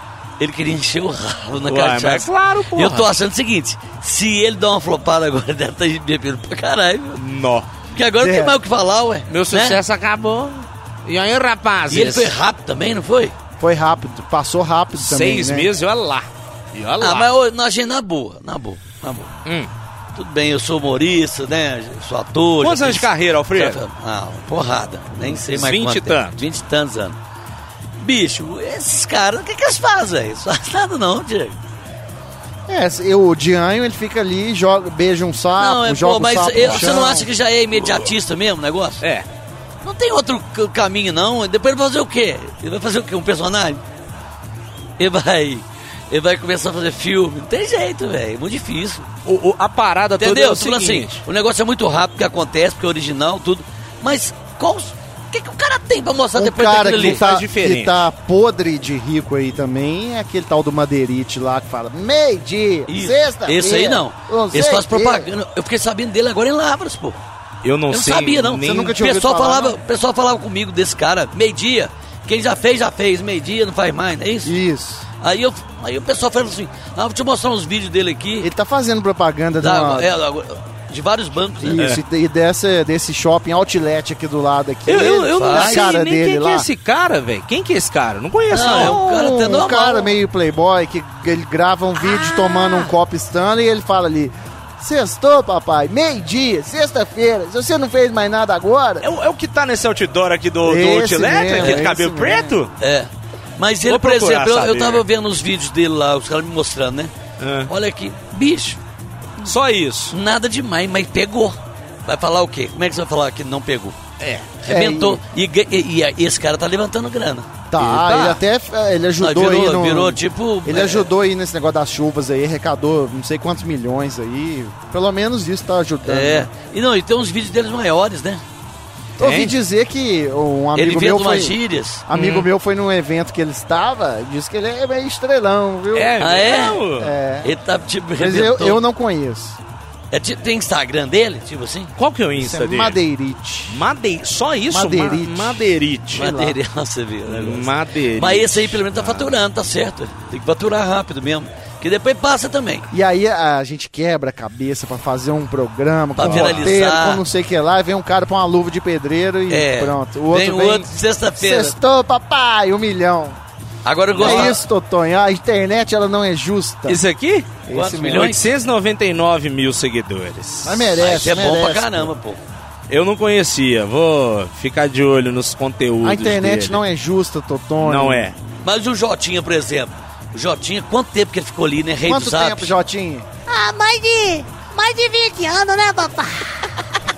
Ele queria encher o rabo na Uai, cachaça. mas é claro, porra. E eu tô achando o seguinte, se ele dar uma flopada agora, ele deve estar bebendo pra caralho. meu. Nó. Porque agora não É. tem mais o que falar, ué. Meu Né? sucesso é acabou. E aí, rapazes? E ele foi rápido também, não foi? Foi rápido, passou rápido também. Seis né? meses, olha lá. E olha lá. Ah, mas ô, na gente, na boa, na boa, na boa. Hum. Tudo bem, eu sou humorista, né? Sou ator. já Quantos anos de fiz- carreira, Alfredo? Já- Ah, uma porrada. Nem sei mais 20 quanto. e tantos. 20 e tantos anos. Bicho, esses caras, o que, que eles fazem? Eles fazem nada não, Diego. É, se- eu- o Dianho, ele fica ali, joga, beija um sapo, não, é, joga pô, um mas sapo eu- no você não chão. acha que já é imediatista mesmo o negócio? É. Não tem outro c- caminho, não. Depois ele vai fazer o quê? Ele vai fazer o quê? Um personagem? Ele vai... Ele vai começar a fazer filme. Não tem jeito, velho. É muito difícil. O, o- a parada Entendeu? toda é o Tipo assim, seguinte. o negócio é muito rápido que acontece, porque é original, tudo. Mas qual. os- O que, que o cara tem pra mostrar Um depois cara daquilo que ali? tá, Faz diferente. que tá podre de rico aí também é aquele tal do Madeirite lá que fala meio-dia, Ih, sexta Esse aí não. Esse faz propaganda. é. Eu fiquei sabendo dele agora em Lavras, pô. Eu não Eu não sei. sabia, não. nem- Você nunca O tinha ouvido pessoal falar, falava, não? o pessoal falava comigo desse cara, meio-dia. Quem já fez, já fez. Meio-dia, não faz mais, não é isso? Isso. Aí, eu, aí o pessoal falou assim: ah, vou te mostrar uns vídeos dele aqui. Ele tá fazendo propaganda de, da- uma- é, da- de vários bancos. né? Isso, e dessa, desse shopping outlet aqui do lado aqui. Eu, eu, eu não Faz. sei cara nem dele quem lá. que é esse cara, velho. Quem que é esse cara? Não conheço, Não, não. é um cara até um normal. cara meio playboy que ele grava um vídeo tomando um copo Stanley e ele fala ali: Sextou, papai, meio-dia, sexta-feira. Se você não fez mais nada agora. É, o, é o que tá nesse outdoor aqui do, do Esse Outlet, mesmo, aquele esse cabelo mesmo. preto? É. Mas ele, Vou por procurar exemplo, eu, eu saber. tava vendo os vídeos dele lá, os caras me mostrando, né? É. Olha aqui, bicho, Só isso. nada demais, mas pegou. Vai falar o quê? Como é que você vai falar que não pegou? É. Arrebentou. e... ga- e- e esse cara tá levantando grana. Tá, Ele tá. ele até eh, ele Não, ajudou Ah, virou, aí no, virou tipo. Ele é, ajudou aí nesse negócio das chuvas aí, arrecadou não sei quantos milhões aí. Pelo menos isso tá ajudando. É. né? E não, e tem uns vídeos deles maiores, né? Eu Ouvi Tem? dizer que um ele amigo inventa meu umas foi. gírias. Amigo meu foi num evento que ele estava, disse que ele é meio estrelão, viu? É, Ah, é? mesmo? É. Ele tá tipo. Mas eu, arrebentou. eu não conheço. É, tipo, tem Instagram dele? Tipo assim? Qual que é o Isso Insta é dele? Madeirite. Madei- Só isso? Ma- Madeirite. Madeirite. Sei lá. Material, você viu? o negócio. Madeirite. Mas esse aí pelo menos tá faturando, tá certo. Tem que faturar rápido mesmo. Porque Que depois passa também. E aí a gente quebra a cabeça pra fazer um programa, Pra com viralizar. roteiro, com não sei o que lá, e vem um cara com uma luva de pedreiro e É. pronto. O outro Vem vem, o outro sexta-feira. Sextou, papai, um milhão. Agora eu gosto. É isso, Totonho. A internet, ela não é justa. Tá. Isso aqui? Quantos Esse milhões? 899 mil seguidores. Mas Mas merece, é bom merece. pra caramba, pô. Eu não conhecia, vou ficar de olho nos conteúdos. A internet dele. não é justa, Totonho. Não é. Mas o Jotinha, por exemplo. O Jotinha, quanto tempo que ele ficou ali, né? Rei do Quanto Zap. tempo, Jotinho? é Ah, mais de. mais de 20 anos, né, papai?